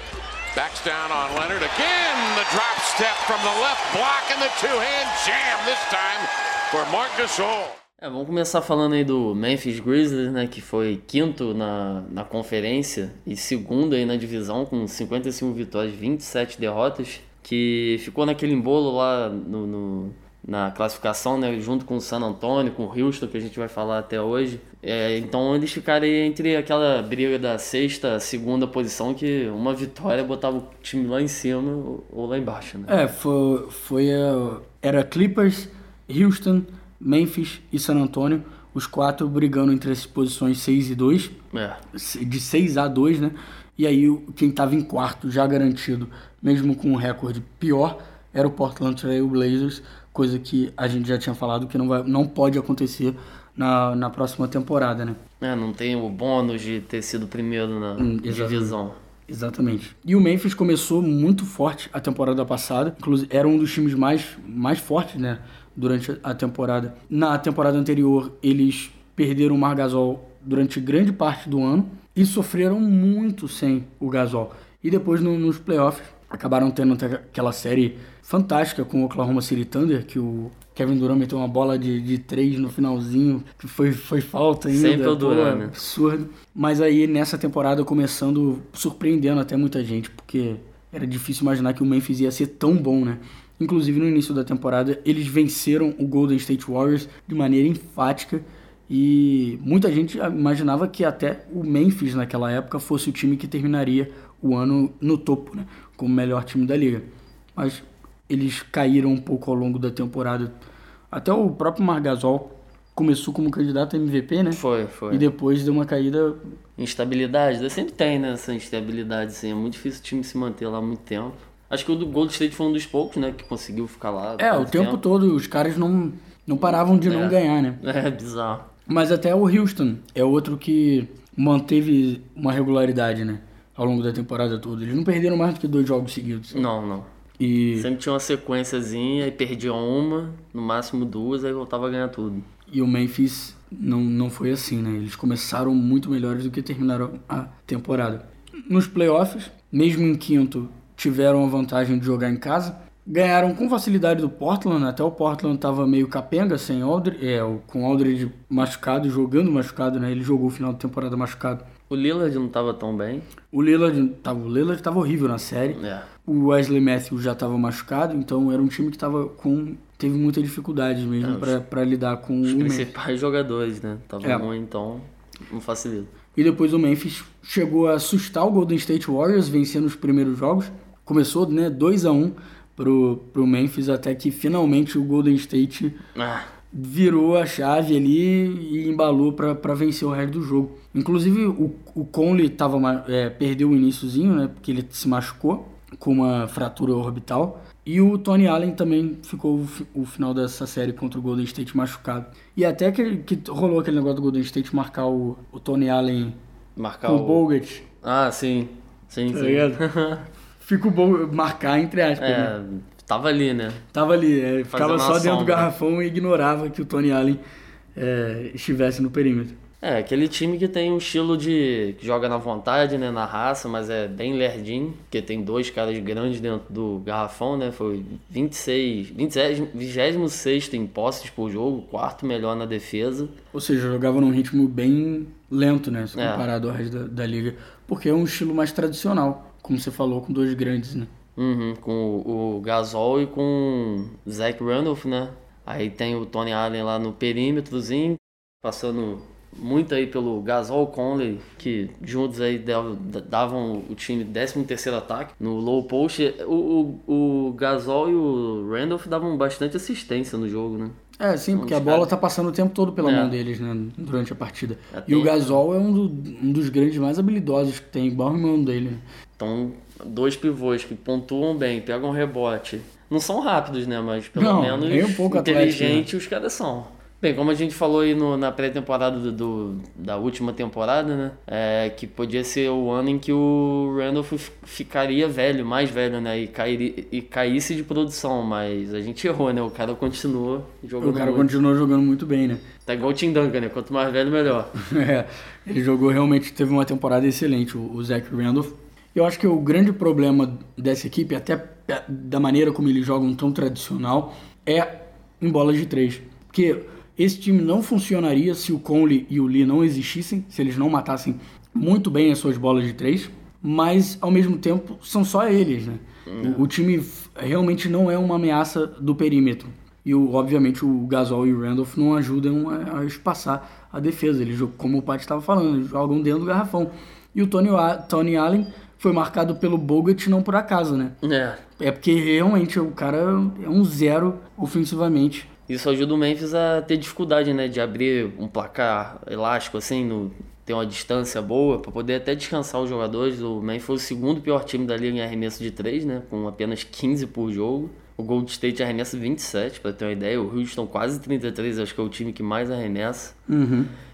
Backs down on Leonard again. The drop step from the left block and the two-hand jam this time for Mark Gasol. É, vamos começar falando aí do Memphis Grizzlies, né? Que foi quinto na, na conferência e segundo aí na divisão, com 55 vitórias, 27 derrotas. Que ficou naquele embolo lá no, no- na classificação, né? Junto com o San Antonio, com o Houston, que a gente vai falar até hoje. É, então eles ficaram aí entre aquela briga da sexta, segunda posição, que uma vitória botava o time lá em cima ou- ou lá embaixo, né? É, foi, foi a- era Clippers, Houston, Memphis e San Antonio. Os quatro brigando entre as posições 6 e 2. É. de 6 a 2, né? E aí o- quem tava em quarto, já garantido, mesmo com um recorde pior, era o Portland Trail Blazers, coisa que a gente já tinha falado que não, vai, não pode acontecer na, na próxima temporada, né? É, não tem o bônus de ter sido primeiro na exato. divisão. Exatamente. E o Memphis começou muito forte a temporada passada. Inclusive, era um dos times mais, mais fortes, né? Durante a temporada. Na temporada anterior, eles perderam o Mar Gasol durante grande parte do ano e sofreram muito sem o Gasol. E depois, no- nos playoffs, acabaram tendo até aquela série fantástica com o Oklahoma City Thunder, que o Kevin Durant meteu uma bola de, de três no finalzinho, que foi, foi falta ainda. Sempre o Pô, Durant, né? absurdo. Mas aí nessa temporada começando surpreendendo até muita gente, porque era difícil imaginar que o Memphis ia ser tão bom, né? Inclusive no início da temporada eles venceram o Golden State Warriors de maneira enfática e muita gente imaginava que até o Memphis naquela época fosse o time que terminaria o ano no topo, né? Como o melhor time da liga. Mas eles caíram um pouco ao longo da temporada. Até o próprio Margasol começou como candidato a MVP, né? Foi, E foi. depois deu uma caída. Instabilidade, né? sempre tem né, essa instabilidade, assim. É muito difícil o time se manter lá há muito tempo. Acho que o do Gold State foi um dos poucos, né, que conseguiu ficar lá. É, o tanto tempo todo os caras não, não paravam de não É. ganhar, né? É, bizarro. Mas até o Houston é outro que manteve uma regularidade, né? Ao longo da temporada toda. Eles não perderam mais do que dois jogos seguidos. Não, não. E, Sempre tinha uma sequenciazinha, aí perdia uma, no máximo duas, aí voltava a ganhar tudo. e o Memphis não, não foi assim, né? Eles começaram muito melhores do que terminaram a temporada. Nos playoffs, mesmo em quinto, tiveram a vantagem de jogar em casa. Ganharam com facilidade do Portland, né? até o Portland tava meio capenga, sem Aldridge, é, o- com Aldridge machucado, jogando machucado, né? Ele jogou o final da temporada machucado. O Lillard não tava tão bem. O Lillard tava, o Lillard tava horrível na série. É. O Wesley Matthews já estava machucado, então era um time que tava com teve muita dificuldade mesmo pra para lidar com o Os Memphis. principais jogadores, né? Tava É. ruim, então não facilita. E depois o Memphis chegou a assustar o Golden State Warriors, vencendo os primeiros jogos. Começou, né, 2 a 1 pro pro Memphis até que finalmente o Golden State Ah, virou a chave ali e embalou pra pra vencer o resto do jogo. Inclusive, o, o Conley tava, ma- é, perdeu o iníciozinho, né? Porque ele se machucou com uma fratura orbital. E o Tony Allen também ficou o, fi- o final dessa série contra o Golden State machucado. E até que, que rolou aquele negócio do Golden State marcar o, o Tony Allen Marcar com o o- Bogut. Ah, sim. Sim, Tá sim. ligado? Fica o Bogut marcar, entre aspas. né? É, tava ali, né? Tava ali, é, ficava uma só dentro do sombra. garrafão e ignorava que o Tony Allen é, estivesse no perímetro. É, aquele time que tem um estilo de. que joga na vontade, né? Na raça, mas é bem lerdinho, porque tem dois caras grandes dentro do garrafão, né? Foi 26. 26 26 em posses por jogo, quarto melhor na defesa. Ou seja, jogava num ritmo bem lento, né? Se É. comparado ao resto da, da liga. Porque é um estilo mais tradicional, como você falou, com dois grandes, né? Uhum, com o, o Gasol e com o Zach Randolph, né? Aí tem o Tony Allen lá no perímetrozinho, passando muito aí pelo Gasol Conley, que juntos aí dav- davam o time 13º ataque no low post. O, o, o Gasol e o Randolph davam bastante assistência no jogo, né? É, sim, porque a dos bola caras. tá passando o tempo todo pela É. mão deles, né? Durante a partida. É, E o tem- Gasol é um, do- um dos grandes mais habilidosos que tem, igual o irmão dele. né? Então, dois pivôs que pontuam bem, pegam rebote. Não são rápidos, né? Mas pelo Não, menos nem um pouco inteligentes os caras são. Bem, como a gente falou aí no- na pré-temporada do, do- da última temporada, né? É, que podia ser o ano em que o Randolph f- ficaria velho, mais velho, né? E, cairi- e caísse de produção, mas a gente errou, né? O cara continua jogando. O cara muito. continuou jogando muito bem, né? Tá igual o Tim Duncan, né? Quanto mais velho, melhor. É, ele jogou realmente, teve uma temporada excelente, o, o Zach Randolph. Eu acho que o grande problema dessa equipe, até pe- da maneira como eles jogam tão tradicional, é em bolas de três. Porque esse time não funcionaria se o Conley e o Lee não existissem, se eles não matassem muito bem as suas bolas de três, mas ao mesmo tempo são só eles, né? O, o time f- realmente não é uma ameaça do perímetro. E o- obviamente o Gasol e o Randolph não ajudam a, a espaçar a defesa. Eles, jogam- como o Pat estava falando, eles jogam dentro do garrafão. E o Tony, Wa- Tony Allen foi marcado pelo Bogut não por acaso, né? É. É porque realmente o cara é um zero ofensivamente. Isso ajuda o Memphis a ter dificuldade, né, de abrir um placar elástico assim, no ter uma distância boa para poder até descansar os jogadores. O Memphis foi o segundo pior time da liga em arremesso de três, né, com apenas 15 por jogo. O Gold State arremessa 27, para ter uma ideia. O Houston quase 33, acho que é o time que mais arremessa. Uhum.